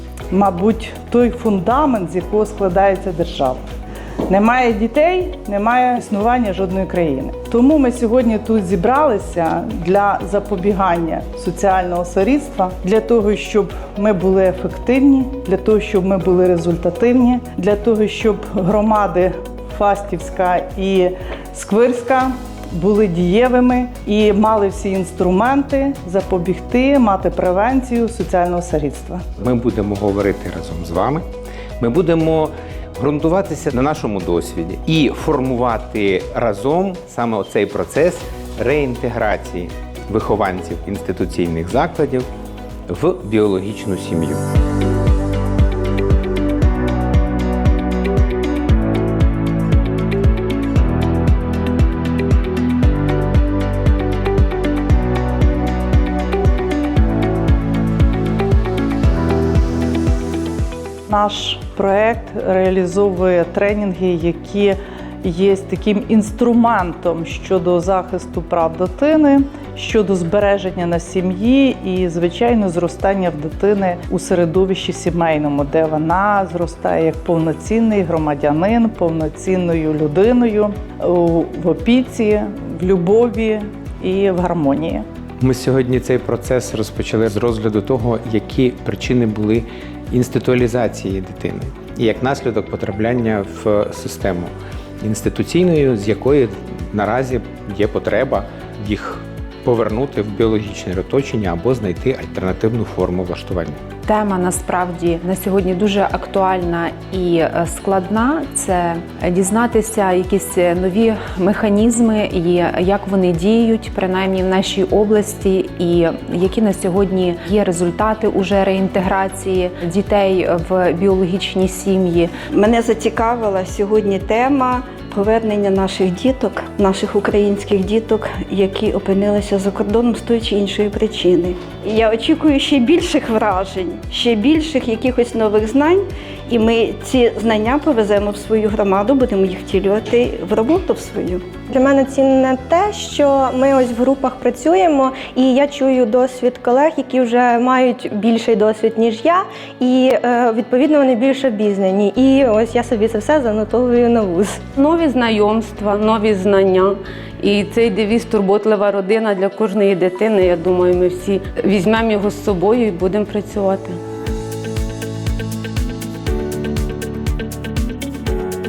мабуть, той фундамент, з якого складається держава. Немає дітей, немає існування жодної країни. Тому ми сьогодні тут зібралися для запобігання соціального сирітства, для того, щоб ми були ефективні, для того, щоб ми були результативні, для того, щоб громади Фастівська і Сквирська були дієвими і мали всі інструменти запобігти, мати превенцію соціального сирітства. Ми будемо говорити разом з вами. Ми будемо ґрунтуватися на нашому досвіді і формувати разом саме оцей процес реінтеграції вихованців інституційних закладів в біологічну сім'ю. Наш проект реалізовує тренінги, які є таким інструментом щодо захисту прав дитини, щодо збереження на сім'ї і, звичайно, зростання в дитини у середовищі сімейному, де вона зростає як повноцінний громадянин, повноцінною людиною в опіці, в любові і в гармонії. Ми сьогодні цей процес розпочали з розгляду того, які причини були інституалізації дитини, і як наслідок потрапляння в систему інституційною, з якої наразі є потреба їх повернути в біологічне оточення або знайти альтернативну форму влаштування. Тема насправді на сьогодні дуже актуальна і е, складна. Це дізнатися якісь нові механізми і як вони діють, принаймні в нашій області, і які на сьогодні є результати уже реінтеграції дітей в біологічні сім'ї. Мене зацікавила сьогодні тема повернення наших діток, наших українських діток, які опинилися за кордоном з тої чи іншої причини. І Я очікую ще більших вражень, ще більших якихось нових знань, і ми ці знання повеземо в свою громаду, будемо їх втілювати в роботу в свою. Для мене цінне те, що ми ось в групах працюємо, і я чую досвід колег, які вже мають більший досвід ніж я, і е, відповідно вони більше обізнані. І ось я собі це все занотовую на вуз. Нові знайомства, нові знання. І цей девіз турботлива родина для кожної дитини. Я думаю, ми всі візьмемо його з собою і будемо працювати.